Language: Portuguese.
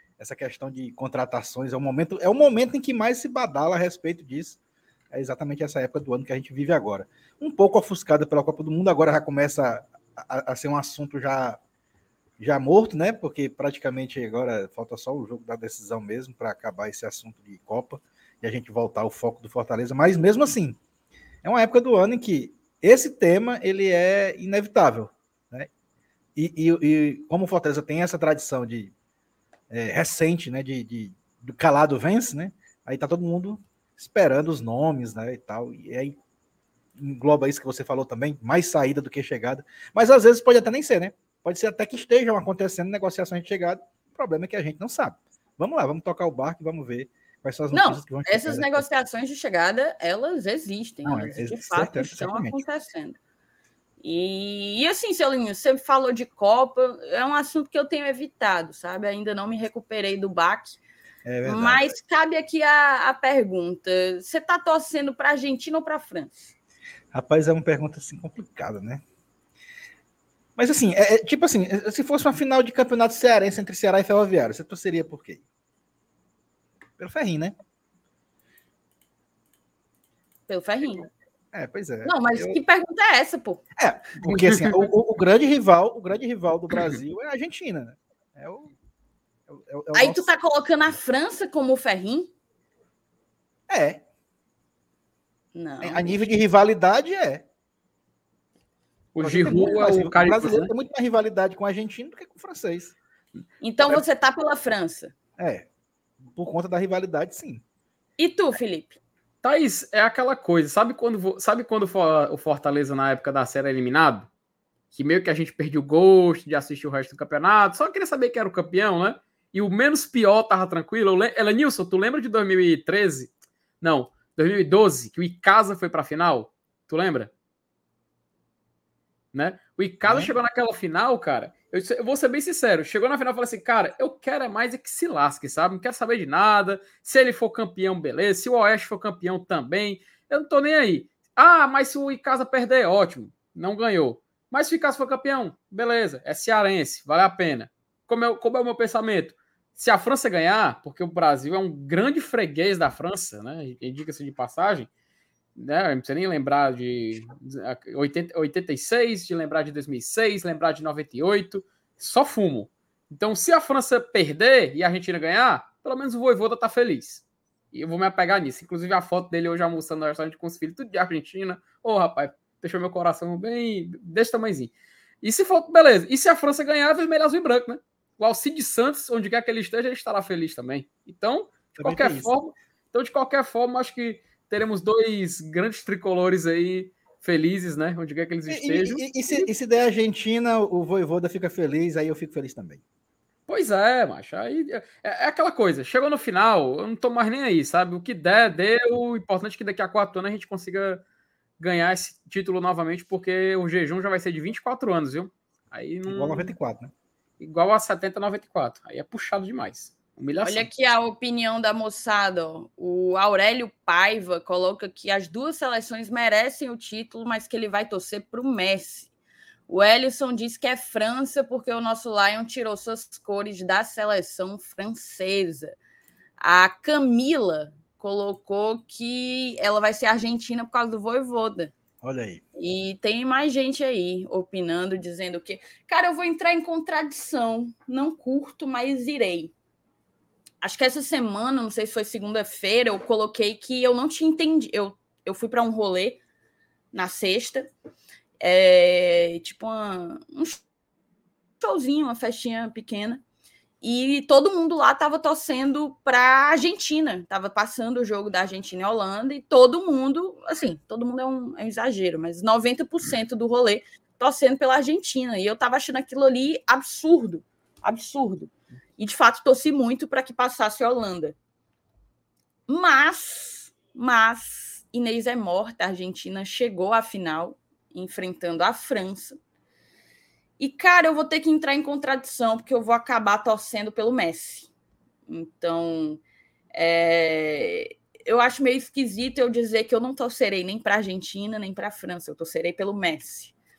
essa questão de contratações. É o momento, é o momento em que mais se badala a respeito disso. É exatamente essa época do ano que a gente vive agora. Um pouco ofuscada pela Copa do Mundo, agora já começa a, a, a ser um assunto já já morto, né? Porque praticamente agora falta só o jogo da decisão mesmo para acabar esse assunto de Copa e a gente voltar ao foco do Fortaleza. Mas mesmo assim, é uma época do ano em que esse tema ele é inevitável, né? E, e, e como o Fortaleza tem essa tradição de é, recente, né? De, de do calado vence, né? Aí tá todo mundo esperando os nomes, né? E tal. E aí engloba isso que você falou também, mais saída do que chegada. Mas às vezes pode até nem ser, né? Pode ser até que estejam acontecendo negociações de chegada. O problema é que a gente não sabe. Vamos lá, vamos tocar o barco e vamos ver quais são as notícias não, que vão chegar. Essas negociações de chegada, elas existem, não, elas de fato estão acontecendo. E, e assim, Celinho, você falou de Copa, é um assunto que eu tenho evitado, sabe? Ainda não me recuperei do baque. É mas cabe aqui a, a pergunta: você está torcendo para a Argentina ou para a França? Rapaz, é uma pergunta assim complicada, né? Mas assim, é, é, tipo assim, é, se fosse uma final de campeonato cearense entre Ceará e Ferroviário, você torceria por quê? Pelo Ferrinho, né? Pelo Ferrinho. É, pois é. Não, mas eu... que pergunta é essa, pô? É, porque assim, o, o, grande rival, o grande rival do Brasil é a Argentina, né? É o, é o, é o Aí nosso... tu tá colocando a França como o Ferrinho? É. Não. A nível de rivalidade é. O Giroud é o cara. O brasileiro tem muito mais rivalidade com o argentino do que com o francês. Então é. você tá pela França. É. Por conta da rivalidade, sim. E tu, Felipe? Thaís, é aquela coisa. Sabe quando, sabe quando o Fortaleza, na época da série, eliminado? Que meio que a gente perdeu o gosto de assistir o resto do campeonato. Só queria saber quem era o campeão, né? E o menos pior tava tranquilo. Ela, Nilson, tu lembra de 2013? Não, 2012, que o Icasa foi pra final? Tu lembra? Né? O Icasa é. chegou naquela final, cara. Eu, eu, vou ser bem sincero, chegou na final e falou assim, cara, eu quero é mais é que se lasque, sabe? Não quero saber de nada. Se ele for campeão, beleza. Se o Oeste for campeão também, eu não tô nem aí. Ah, mas se o Icasa perder, ótimo, não ganhou. Mas se o Icasa for campeão, beleza, é cearense, vale a pena. Como é, como é o meu pensamento? Se a França ganhar, porque o Brasil é um grande freguês da França, né? Indica-se de passagem, né? Não precisa nem lembrar de 80, 86, de lembrar de 2006, lembrar de 98, só fumo. Então, se a França perder e a Argentina ganhar, pelo menos o Voivoda tá feliz. E eu vou me apegar nisso. Inclusive, a foto dele hoje almoçando no restaurante com os filhos, tudo de Argentina. Ô, oh, rapaz, deixou meu coração bem desse tamanhozinho. E se for, beleza. E se a França ganhar, vermelho, azul e branco, né? O Alcide Santos, onde quer que ele esteja, ele estará feliz também. Então, de também qualquer forma, então, de qualquer forma, acho que teremos dois grandes tricolores aí felizes, né? Onde quer que eles estejam. E, e, e, se, e se der Argentina, o Voivoda fica feliz, aí eu fico feliz também. Pois é, macho. Aí é, é, aquela coisa. Chegou no final, eu não tô mais nem aí, sabe? O que der, deu. O importante é que daqui a quatro anos a gente consiga ganhar esse título novamente, porque o jejum já vai ser de 24 anos, viu? Aí não... Igual a 94, né? Igual a 70, 94. Aí é puxado demais. Humilhação. Olha aqui a opinião da moçada. Ó. O Aurélio Paiva coloca que as duas seleções merecem o título, mas que ele vai torcer para o Messi. O Ellison diz que é França porque o nosso Lion tirou suas cores da seleção francesa. A Camila colocou que ela vai ser argentina por causa do Voivoda. Olha aí. E tem mais gente aí opinando, dizendo que, cara, eu vou entrar em contradição. Não curto, mas irei acho que essa semana, não sei se foi segunda-feira, eu coloquei que eu não tinha entendido. Eu, eu fui para um rolê na sexta, é, tipo uma, um showzinho, uma festinha pequena, e todo mundo lá estava torcendo para Argentina, estava passando o jogo da Argentina e Holanda, e todo mundo, assim, todo mundo é um, é um exagero, mas 90% do rolê torcendo pela Argentina, e eu estava achando aquilo ali absurdo, absurdo. E de fato torci muito para que passasse a Holanda. Mas, mas Inês é morta, a Argentina chegou à final enfrentando a França. E cara, eu vou ter que entrar em contradição porque eu vou acabar torcendo pelo Messi. Então, é... eu acho meio esquisito eu dizer que eu não torcerei nem para a Argentina nem para a França, eu torcerei pelo Messi.